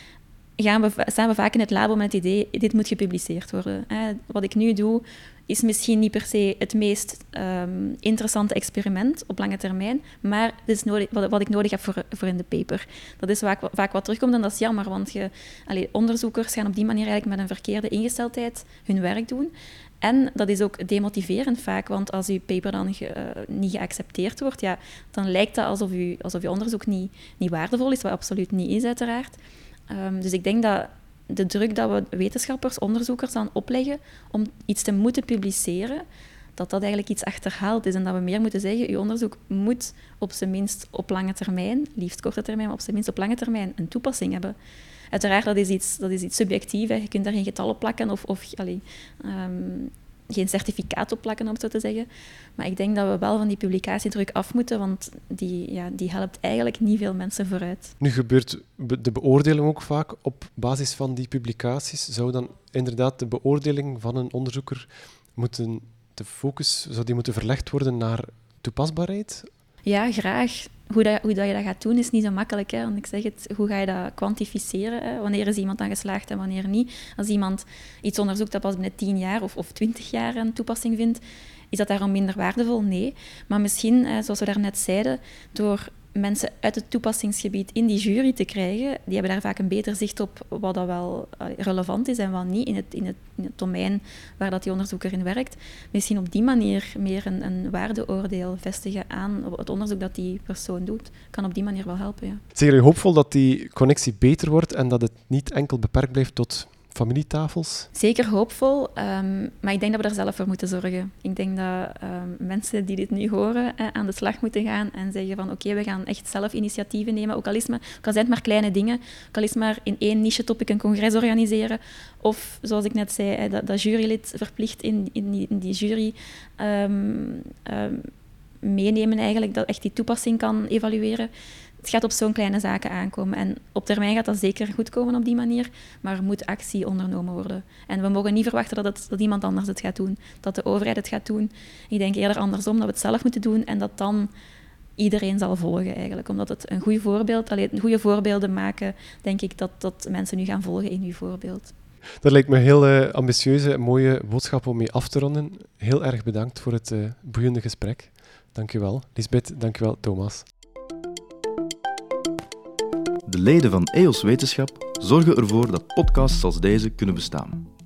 gaan we, staan we vaak in het labo met het idee, dit moet gepubliceerd worden. Wat ik nu doe, is misschien niet per se het meest um, interessante experiment op lange termijn, maar het is nodig, wat, ik nodig heb voor, voor in de paper. Dat is vaak, vaak wat terugkomt en dat is jammer, want je, onderzoekers gaan op die manier eigenlijk met een verkeerde ingesteldheid hun werk doen. En dat is ook demotiverend vaak, want als uw paper dan ge, uh, niet geaccepteerd wordt, ja, dan lijkt dat alsof, u, alsof onderzoek niet, niet waardevol is, wat absoluut niet is, uiteraard. Um, dus ik denk dat de druk dat we wetenschappers, onderzoekers aan opleggen om iets te moeten publiceren, dat dat eigenlijk iets achterhaald is en dat we meer moeten zeggen, uw onderzoek moet op zijn minst op lange termijn, liefst korte termijn, maar op zijn minst op lange termijn een toepassing hebben. Uiteraard, dat is iets, dat is iets subjectief. Je kunt daar geen getal op plakken of, of um, geen certificaat op plakken, om het zo te zeggen. Maar ik denk dat we wel van die publicatiedruk af moeten, want die, ja, die helpt eigenlijk niet veel mensen vooruit. Nu gebeurt de beoordeling ook vaak op basis van die publicaties. Zou dan inderdaad de beoordeling van een onderzoeker moeten, de focus, zou die moeten verlegd worden naar toepasbaarheid? Ja, graag hoe, dat, hoe dat je dat gaat doen is niet zo makkelijk. Hè? Want ik zeg het, hoe ga je dat kwantificeren? Wanneer is iemand dan geslaagd en wanneer niet? Als iemand iets onderzoekt dat pas binnen 10 jaar of, of 20 jaar een toepassing vindt, is dat daarom minder waardevol? Nee. Maar misschien, zoals we daarnet zeiden, door mensen uit het toepassingsgebied in die jury te krijgen, die hebben daar vaak een beter zicht op wat dat wel eh, relevant is en wat niet in het, in het, in het domein waar dat die onderzoeker in werkt. Misschien op die manier meer een, een waardeoordeel vestigen aan het onderzoek dat die persoon doet, kan op die manier wel helpen. Ja. Zijn jullie hoopvol dat die connectie beter wordt en dat het niet enkel beperkt blijft tot familietafels? Zeker hoopvol, um, maar ik denk dat we daar zelf voor moeten zorgen. Ik denk dat um, mensen die dit nu horen aan de slag moeten gaan en zeggen van oké, we gaan echt zelf initiatieven nemen, ook al, is zijn het maar kleine dingen, ook is maar in één niche-topic een congres organiseren, of zoals ik net zei, dat, dat jurylid verplicht in, in, die, jury um, meenemen eigenlijk, dat echt die toepassing kan evalueren het gaat op zo'n kleine zaken aankomen. En op termijn gaat dat zeker goed komen op die manier, maar er moet actie ondernomen worden. En we mogen niet verwachten dat, dat iemand anders het gaat doen, dat de overheid het gaat doen. Ik denk eerder andersom, dat we het zelf moeten doen en dat dan iedereen zal volgen eigenlijk. Omdat het een goed voorbeeld, alleen goede voorbeelden maken, denk ik dat, dat mensen nu gaan volgen in uw voorbeeld. Dat lijkt me een heel uh, ambitieuze en mooie boodschap om mee af te ronden. Heel erg bedankt voor het uh, boeiende gesprek. Dank je wel, Lisbeth. Wel, Thomas. De leden van EOS Wetenschap zorgen ervoor dat podcasts als deze kunnen bestaan.